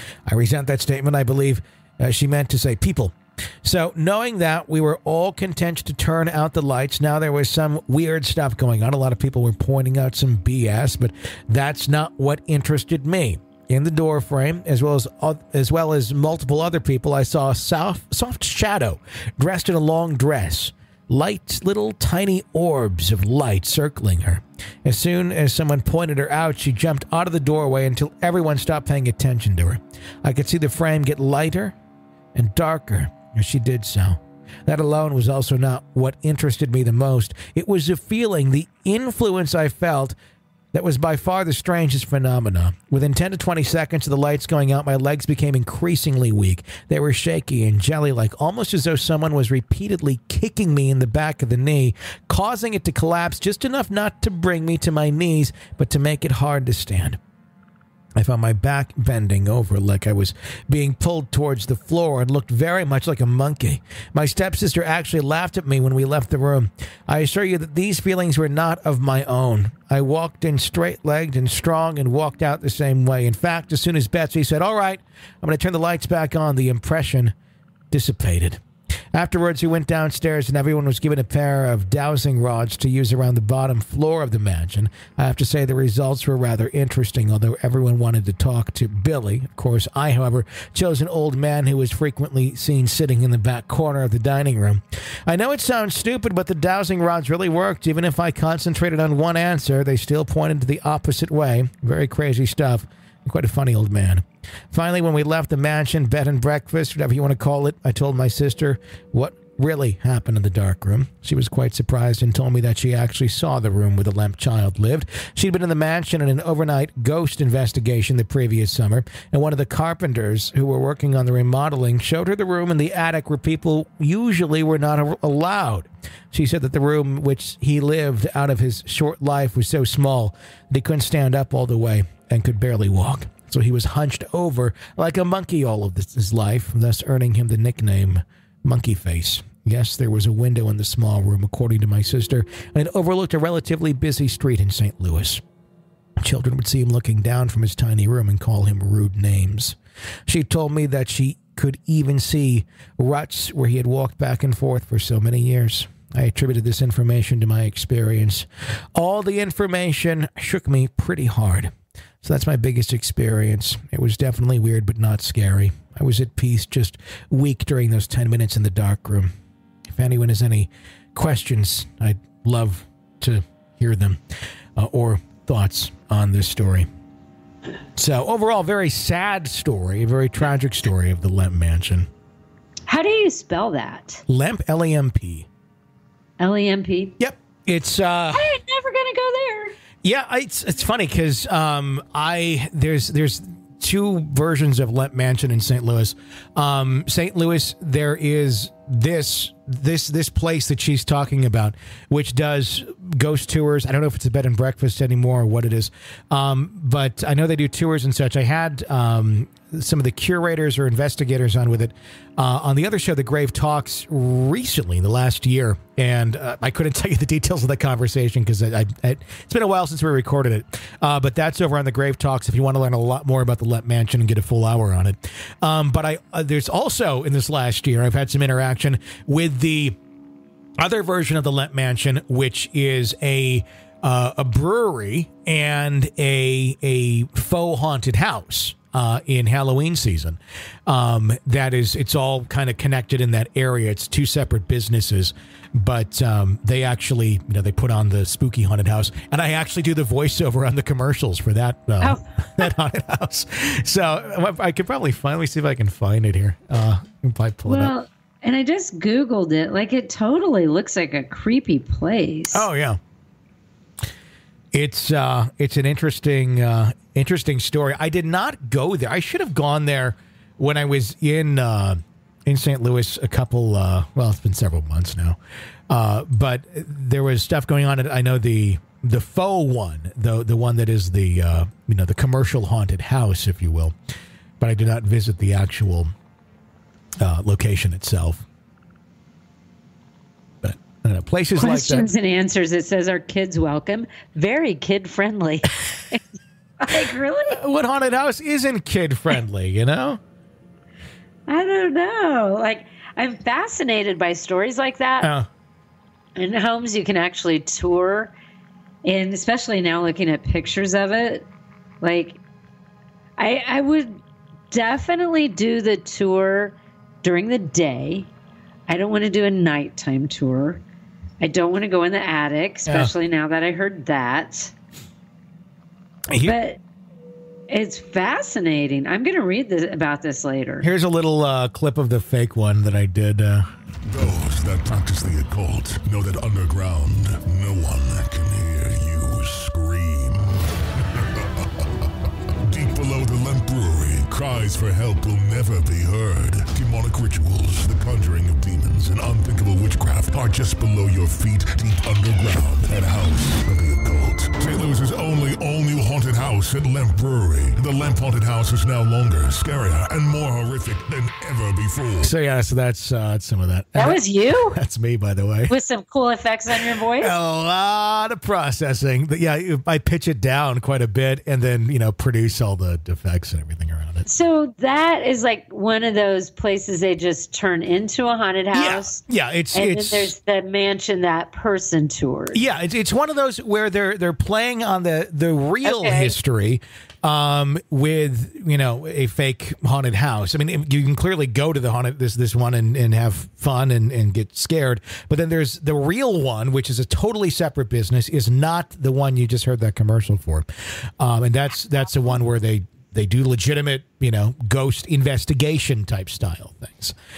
I resent that statement. I believe uh, she meant to say people. So, knowing that we were all content to turn out the lights, now there was some weird stuff going on. A lot of people were pointing out some BS, but that's not what interested me. In the door frame, as well as as well as multiple other people, I saw a soft, soft shadow dressed in a long dress light, little tiny orbs of light circling her. As soon as someone pointed her out, she jumped out of the doorway until everyone stopped paying attention to her. I could see the frame get lighter and darker as she did so. That alone was also not what interested me the most. It was the feeling, the influence I felt that was by far the strangest phenomena. Within 10 to 20 seconds of the lights going out, my legs became increasingly weak. They were shaky and jelly like, almost as though someone was repeatedly kicking me in the back of the knee, causing it to collapse just enough not to bring me to my knees, but to make it hard to stand. I found my back bending over like I was being pulled towards the floor and looked very much like a monkey. My stepsister actually laughed at me when we left the room. I assure you that these feelings were not of my own. I walked in straight legged and strong and walked out the same way. In fact, as soon as Betsy said, All right, I'm going to turn the lights back on, the impression dissipated. Afterwards, we went downstairs and everyone was given a pair of dowsing rods to use around the bottom floor of the mansion. I have to say the results were rather interesting, although everyone wanted to talk to Billy. Of course, I, however, chose an old man who was frequently seen sitting in the back corner of the dining room. I know it sounds stupid, but the dowsing rods really worked. Even if I concentrated on one answer, they still pointed to the opposite way. Very crazy stuff. Quite a funny old man. Finally, when we left the mansion, bed and breakfast, whatever you want to call it, I told my sister what really happened in the dark room. She was quite surprised and told me that she actually saw the room where the Lemp child lived. She'd been in the mansion in an overnight ghost investigation the previous summer, and one of the carpenters who were working on the remodeling showed her the room in the attic where people usually were not allowed. She said that the room which he lived out of his short life was so small they couldn't stand up all the way and could barely walk. So he was hunched over like a monkey all of his life, thus earning him the nickname Monkey Face. Yes, there was a window in the small room, according to my sister, and it overlooked a relatively busy street in St. Louis. Children would see him looking down from his tiny room and call him rude names. She told me that she could even see ruts where he had walked back and forth for so many years. I attributed this information to my experience. All the information shook me pretty hard. So that's my biggest experience. It was definitely weird, but not scary. I was at peace, just weak during those 10 minutes in the dark room. If anyone has any questions, I'd love to hear them uh, or thoughts on this story. So, overall, very sad story, a very tragic story of the Lemp Mansion. How do you spell that? Lemp, L E M P. L E M P? Yep. It's, uh. I ain't never going to go there. Yeah, it's it's funny because um, I there's there's two versions of Lemp Mansion in St. Louis. Um, St. Louis, there is this this this place that she's talking about, which does ghost tours. I don't know if it's a bed and breakfast anymore or what it is, um, but I know they do tours and such. I had um, some of the curators or investigators on with it uh, on the other show, The Grave Talks, recently in the last year, and uh, I couldn't tell you the details of the conversation because it's been a while since we recorded it. Uh, but that's over on The Grave Talks if you want to learn a lot more about the Lemp Mansion and get a full hour on it. Um, but I uh, there's also in this last year I've had some interaction with the other version of the Lemp Mansion, which is a uh, a brewery and a a faux haunted house uh, in Halloween season. Um, that is, it's all kind of connected in that area. It's two separate businesses, but um, they actually, you know, they put on the spooky haunted house, and I actually do the voiceover on the commercials for that uh, oh. that haunted house. So I could probably finally see if I can find it here. Uh, if I pull well, it up. And I just Googled it. Like it totally looks like a creepy place. Oh yeah. It's uh, it's an interesting uh, interesting story. I did not go there. I should have gone there when I was in uh, in St. Louis a couple. Uh, well, it's been several months now, uh, but there was stuff going on. I know the the faux one, the the one that is the uh, you know the commercial haunted house, if you will. But I did not visit the actual uh, location itself. Know, places questions like and answers. It says, "Are kids welcome?" Very kid friendly. like really? What haunted house isn't kid friendly? You know? I don't know. Like I'm fascinated by stories like that. Uh, in homes you can actually tour, and especially now looking at pictures of it, like I I would definitely do the tour during the day. I don't want to do a nighttime tour. I don't want to go in the attic, especially yeah. now that I heard that. but it's fascinating. I'm going to read this, about this later. Here's a little uh, clip of the fake one that I did. Uh... Those that practice the occult know that underground, no one can hear you scream. Deep below the Lemp Brewery, cries for help will never be heard. Demonic rituals, the conjuring of demons, and unthinkable witchcraft are just below your feet, deep underground at House of the Occult. St. Louis's only all-new haunted house at Lemp Brewery. The Lemp Haunted House is now longer, scarier, and more horrific than ever before. So yeah, so that's uh, some of that. That was you. That's me, by the way. With some cool effects on your voice. A lot of processing. But yeah, I pitch it down quite a bit, and then you know produce all the effects and everything around it. So that is like one of those places they just turn into a haunted house. Yeah, yeah it's and it's there's the mansion that person tours. Yeah, it's, it's one of those where they're they're playing on the the real okay. history um, with you know a fake haunted house. I mean, you can clearly go to the haunted this this one and, and have fun and, and get scared, but then there's the real one, which is a totally separate business, is not the one you just heard that commercial for, um, and that's that's the one where they they do legitimate you know ghost investigation type style things.